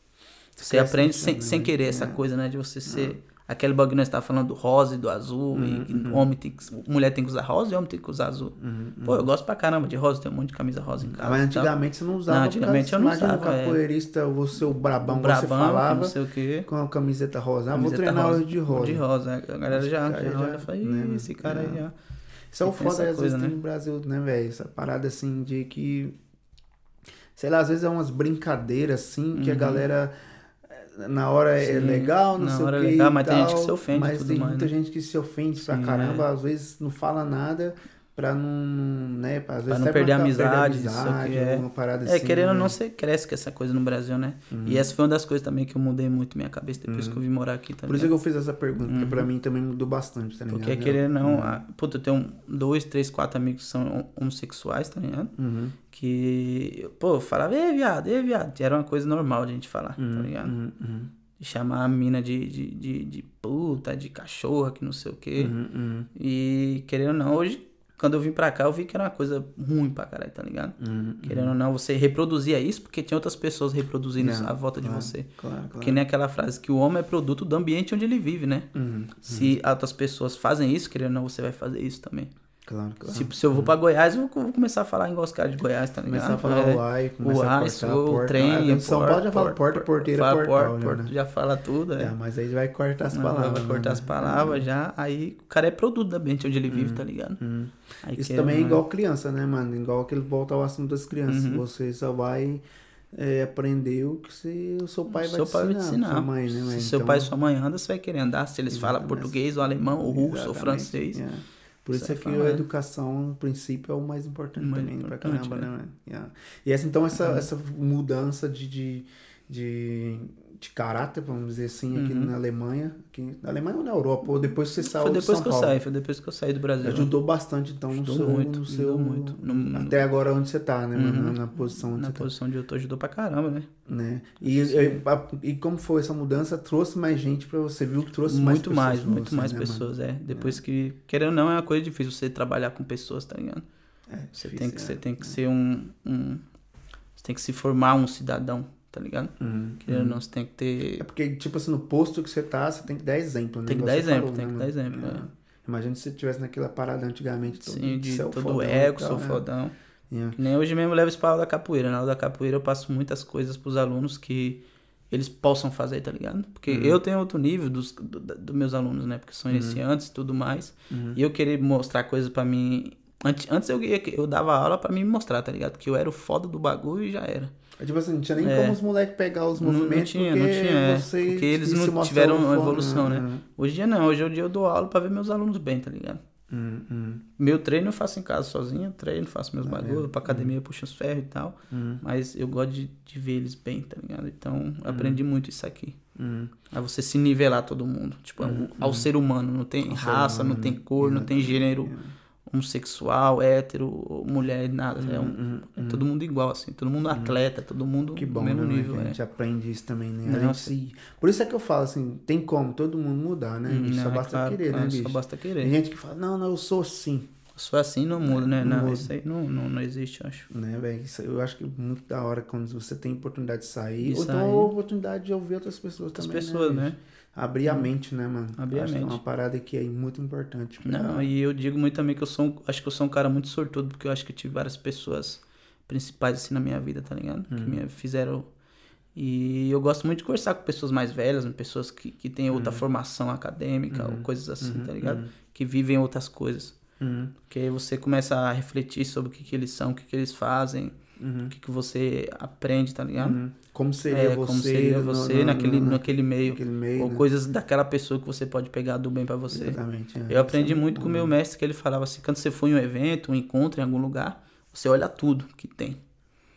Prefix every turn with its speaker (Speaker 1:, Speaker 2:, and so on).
Speaker 1: Você
Speaker 2: cresce
Speaker 1: aprende
Speaker 2: nisso,
Speaker 1: sem,
Speaker 2: né?
Speaker 1: sem querer essa
Speaker 2: É.
Speaker 1: coisa, né? De você ser. Aquele bagulho que nós tava falando do rosa e do azul,
Speaker 2: Uhum,
Speaker 1: e que homem tem que, mulher tem que usar rosa e homem tem que usar azul. Pô, eu gosto pra caramba de rosa, tem um monte de camisa rosa em casa.
Speaker 2: Uhum, Mas
Speaker 1: e tal.
Speaker 2: antigamente você não usava.
Speaker 1: Não, antigamente
Speaker 2: porque
Speaker 1: eu não
Speaker 2: imagina
Speaker 1: usava, é.
Speaker 2: o capoeirista, você, o brabão,
Speaker 1: O brabão,
Speaker 2: você
Speaker 1: que
Speaker 2: falava
Speaker 1: não sei o quê.
Speaker 2: com a camiseta rosa. Ah, vou
Speaker 1: camiseta
Speaker 2: treinar
Speaker 1: rosa.
Speaker 2: hoje de rosa.
Speaker 1: De rosa, né? a galera
Speaker 2: Esse
Speaker 1: já,
Speaker 2: cara
Speaker 1: já,
Speaker 2: já-
Speaker 1: olha e fala,
Speaker 2: né,
Speaker 1: "Ih,
Speaker 2: mano?
Speaker 1: esse cara aí,
Speaker 2: É.
Speaker 1: ó.
Speaker 2: Isso é o
Speaker 1: Tem
Speaker 2: foda,
Speaker 1: essa
Speaker 2: às
Speaker 1: coisa,
Speaker 2: vezes,
Speaker 1: né?
Speaker 2: tem no Brasil, né, velho? Essa parada, assim, de que... Sei lá, às vezes é umas brincadeiras, assim, que a galera... eh, Na hora é
Speaker 1: Uhum. Sim,
Speaker 2: legal, não
Speaker 1: na
Speaker 2: sei
Speaker 1: hora é
Speaker 2: o que
Speaker 1: legal, mas tem gente que se ofende e
Speaker 2: Mas
Speaker 1: tudo
Speaker 2: tem
Speaker 1: mais,
Speaker 2: muita
Speaker 1: né?
Speaker 2: gente que se ofende pra
Speaker 1: Sim, é.
Speaker 2: caramba. Às vezes não fala nada pra não... Né, pra, às vezes
Speaker 1: não
Speaker 2: até
Speaker 1: perder a
Speaker 2: pra
Speaker 1: amizade, isso aqui é-
Speaker 2: alguma parada
Speaker 1: É,
Speaker 2: assim,
Speaker 1: querendo ou
Speaker 2: né? Uhum.
Speaker 1: não, você cresce com essa coisa no Brasil, né? E essa foi uma das coisas também que eu mudei muito minha cabeça depois que eu vim morar aqui também.
Speaker 2: Por isso que eu fiz essa pergunta, porque pra mim também mudou bastante, tá ligado?
Speaker 1: né? Uhum. Porque é querendo ou não, a- puta, eu tenho dois, três, quatro amigos que são homossexuais, tá ligado?
Speaker 2: Uhum,
Speaker 1: Que, pô, eu falava, ei, viado, ei, viado. Era uma coisa normal de a gente falar, tá ligado?
Speaker 2: uhum, uhum,
Speaker 1: E Chamar a mina de, de, de, de puta, de cachorra, que não sei o quê.
Speaker 2: uhum, uhum,
Speaker 1: E querendo ou não, hoje, quando eu vim pra cá, eu vi que era uma coisa ruim pra caralho, tá ligado?
Speaker 2: uhum.
Speaker 1: Querendo ou não, você reproduzia isso porque tinha outras pessoas reproduzindo isso
Speaker 2: Não,
Speaker 1: à volta
Speaker 2: claro,
Speaker 1: de você.
Speaker 2: Claro, claro.
Speaker 1: Que nem aquela frase que o homem é produto do ambiente onde ele vive, né?
Speaker 2: Uhum,
Speaker 1: Se outras pessoas fazem isso, querendo ou não, você vai fazer isso também.
Speaker 2: claro, claro.
Speaker 1: Tipo, Se, se eu vou pra Goiás, eu vou vou começar a falar igual os caras de Goiás, tá ligado?
Speaker 2: Começar a falar
Speaker 1: É.
Speaker 2: o ai, começar a
Speaker 1: ai,
Speaker 2: cortar
Speaker 1: sou,
Speaker 2: a porta.
Speaker 1: trem,
Speaker 2: Ah, em São
Speaker 1: porta,
Speaker 2: Paulo já fala porta, porteira,
Speaker 1: fala
Speaker 2: portal,
Speaker 1: porta,
Speaker 2: né,
Speaker 1: porta,
Speaker 2: né?
Speaker 1: já fala tudo, é.
Speaker 2: É, mas aí vai cortar as
Speaker 1: Não,
Speaker 2: palavras.
Speaker 1: vai cortar
Speaker 2: né?
Speaker 1: as palavras já, aí o cara é produto do ambiente onde ele vive, tá ligado? Aí
Speaker 2: Uhum. Isso
Speaker 1: que
Speaker 2: também é
Speaker 1: não Uhum.
Speaker 2: igual criança, né, mano? Igual aquele volta ao assunto das crianças. Você só vai é, aprender o que se- o seu pai
Speaker 1: seu
Speaker 2: vai
Speaker 1: pai
Speaker 2: te
Speaker 1: vai
Speaker 2: ensinar.
Speaker 1: te ensinar.
Speaker 2: Sua mãe, né,
Speaker 1: Se
Speaker 2: mãe?
Speaker 1: seu
Speaker 2: Então,
Speaker 1: pai e sua mãe andam, você vai querer andar. Se eles falam
Speaker 2: Exatamente.
Speaker 1: português, ou alemão, ou russo, ou
Speaker 2: exatamente,
Speaker 1: francês.
Speaker 2: yeah. Por isso
Speaker 1: Você
Speaker 2: é que
Speaker 1: fala,
Speaker 2: a
Speaker 1: é.
Speaker 2: educação, no princípio, é o mais importante
Speaker 1: Mais
Speaker 2: também pra
Speaker 1: importante,
Speaker 2: caramba,
Speaker 1: é.
Speaker 2: né, mano? Yeah. E essa, então, essa, essa mudança de, de, de, de caráter, vamos dizer assim, aqui na Alemanha, aqui, na Alemanha ou na Europa, ou depois que você saiu
Speaker 1: Uhum. Foi
Speaker 2: de
Speaker 1: depois
Speaker 2: São
Speaker 1: que eu
Speaker 2: Paulo.
Speaker 1: saí, foi depois que eu saí do Brasil.
Speaker 2: Ajudou bastante, então,
Speaker 1: Ajudou
Speaker 2: no seu...
Speaker 1: muito,
Speaker 2: no
Speaker 1: ajudou
Speaker 2: seu
Speaker 1: muito. No-
Speaker 2: Até agora onde você tá, né, mano? Na, na posição onde
Speaker 1: Na
Speaker 2: você tá,
Speaker 1: posição de eu tô, ajudou pra caramba, né?
Speaker 2: né? E, e- a- e como foi essa mudança? Trouxe mais gente pra você, viu que trouxe mais
Speaker 1: muito
Speaker 2: pessoas
Speaker 1: mais,
Speaker 2: pra
Speaker 1: muito
Speaker 2: você,
Speaker 1: mais
Speaker 2: né, mano?
Speaker 1: pessoas, é. Depois que. Querendo ou não, é uma coisa difícil você trabalhar com pessoas, tá ligado?
Speaker 2: É,
Speaker 1: Você
Speaker 2: difícil,
Speaker 1: tem que, você
Speaker 2: é.
Speaker 1: tem que ser um, um- Você tem que se formar um cidadão, tá ligado?
Speaker 2: Hum.
Speaker 1: Querendo ou não, você tem que
Speaker 2: É
Speaker 1: ter.
Speaker 2: porque, tipo assim, no posto que você tá, você tem que dar exemplo, né?
Speaker 1: Tem que
Speaker 2: Igual
Speaker 1: dar
Speaker 2: você
Speaker 1: exemplo,
Speaker 2: falou,
Speaker 1: tem
Speaker 2: né,
Speaker 1: que dar
Speaker 2: mano?
Speaker 1: exemplo,
Speaker 2: É. Imagina se você tivesse naquela parada antigamente, todo,
Speaker 1: Sim, de
Speaker 2: céu
Speaker 1: todo
Speaker 2: fodão e
Speaker 1: ego,
Speaker 2: tal, É.
Speaker 1: sou
Speaker 2: né?
Speaker 1: fodão.
Speaker 2: Yeah.
Speaker 1: Que nem hoje mesmo eu levo isso pra aula da capoeira. Na aula da capoeira eu passo muitas coisas pros alunos que eles possam fazer, tá ligado? Porque
Speaker 2: Uhum.
Speaker 1: eu tenho outro nível dos do- da- dos meus alunos, né? Porque são iniciantes e tudo mais.
Speaker 2: Uhum.
Speaker 1: E eu querer mostrar coisas pra mim. Antes, antes eu, ia- eu dava aula pra mim me mostrar, tá ligado? Que eu era o foda do bagulho e já era.
Speaker 2: É, Tipo assim, não tinha nem
Speaker 1: É.
Speaker 2: como os moleques pegar os
Speaker 1: Não- não
Speaker 2: movimentos
Speaker 1: tinha,
Speaker 2: porque
Speaker 1: não tinha, é.
Speaker 2: você
Speaker 1: Porque eles
Speaker 2: se
Speaker 1: não
Speaker 2: mostrou
Speaker 1: tiveram né?
Speaker 2: fora,
Speaker 1: é evolução, né? Hoje em dia não, hoje em dia eu dou aula pra ver meus alunos bem, tá ligado?
Speaker 2: Hum, hum.
Speaker 1: Meu treino eu faço em casa sozinho, treino, faço meus bagulhos, pra academia
Speaker 2: Uhum.
Speaker 1: eu puxo os ferros e tal.
Speaker 2: Hum.
Speaker 1: Mas eu gosto de, de ver eles bem, tá ligado?
Speaker 2: Uhum.
Speaker 1: Então eu aprendi muito isso aqui.
Speaker 2: Hum.
Speaker 1: A você se nivelar todo mundo. Tipo, ao-
Speaker 2: Uhum.
Speaker 1: ao ser humano, não tem raça, não tem cor, não tem gênero homossexual, hétero, mulher, nada.
Speaker 2: hum,
Speaker 1: É, um- é todo mundo igual, assim, todo mundo atleta, todo mundo
Speaker 2: Uhum. Que bom,
Speaker 1: no mesmo
Speaker 2: né,
Speaker 1: nível,
Speaker 2: que a
Speaker 1: né?
Speaker 2: gente aprende isso também, né? A
Speaker 1: Não,
Speaker 2: gente se- Por isso é que eu falo assim, tem como todo mundo mudar, né? bicho? só
Speaker 1: Não, é
Speaker 2: basta
Speaker 1: claro,
Speaker 2: querer, né,
Speaker 1: claro,
Speaker 2: bicho?
Speaker 1: Só basta querer.
Speaker 2: Tem gente que fala, não, não, eu sou assim,
Speaker 1: Só assim não muda, né?
Speaker 2: Não
Speaker 1: Não,
Speaker 2: muda.
Speaker 1: isso aí não, não, não existe, eu acho.
Speaker 2: né, velho? Isso Eu acho que é muito da hora quando você tem oportunidade de sair,
Speaker 1: De
Speaker 2: ou então
Speaker 1: sair.
Speaker 2: a oportunidade de ouvir outras pessoas
Speaker 1: As
Speaker 2: também,
Speaker 1: pessoas,
Speaker 2: bicho?
Speaker 1: né?
Speaker 2: Abrir a mente, né, mano?
Speaker 1: Abrir a
Speaker 2: Acho que é
Speaker 1: mente.
Speaker 2: uma parada que é muito importante. pra-
Speaker 1: Não, é e eu digo muito também que eu sou um, acho que eu sou um cara muito sortudo, porque eu acho que eu tive várias pessoas principais assim na minha vida, tá ligado? Que
Speaker 2: Uhum.
Speaker 1: me fizeram. E eu gosto muito de conversar com pessoas mais velhas, né? pessoas que, que
Speaker 2: Uhum.
Speaker 1: têm outra formação acadêmica ou coisas assim, tá ligado? Que vivem outras coisas.
Speaker 2: Uhum,
Speaker 1: Porque aí você começa a refletir sobre o que, que eles são, o que, que eles fazem,
Speaker 2: uhum,
Speaker 1: o que, que você aprende, tá ligado?
Speaker 2: uhum. Como seria
Speaker 1: É,
Speaker 2: você,
Speaker 1: como seria
Speaker 2: no-
Speaker 1: você
Speaker 2: no-
Speaker 1: naquele,
Speaker 2: no-
Speaker 1: naquele meio.
Speaker 2: naquele meio,
Speaker 1: ou
Speaker 2: né?
Speaker 1: coisas daquela pessoa que você pode pegar do bem pra você.
Speaker 2: Exatamente. é.
Speaker 1: Eu aprendi muito com o meu mestre, que ele falava assim, quando você for em um evento, um encontro, em algum lugar, você olha tudo que tem.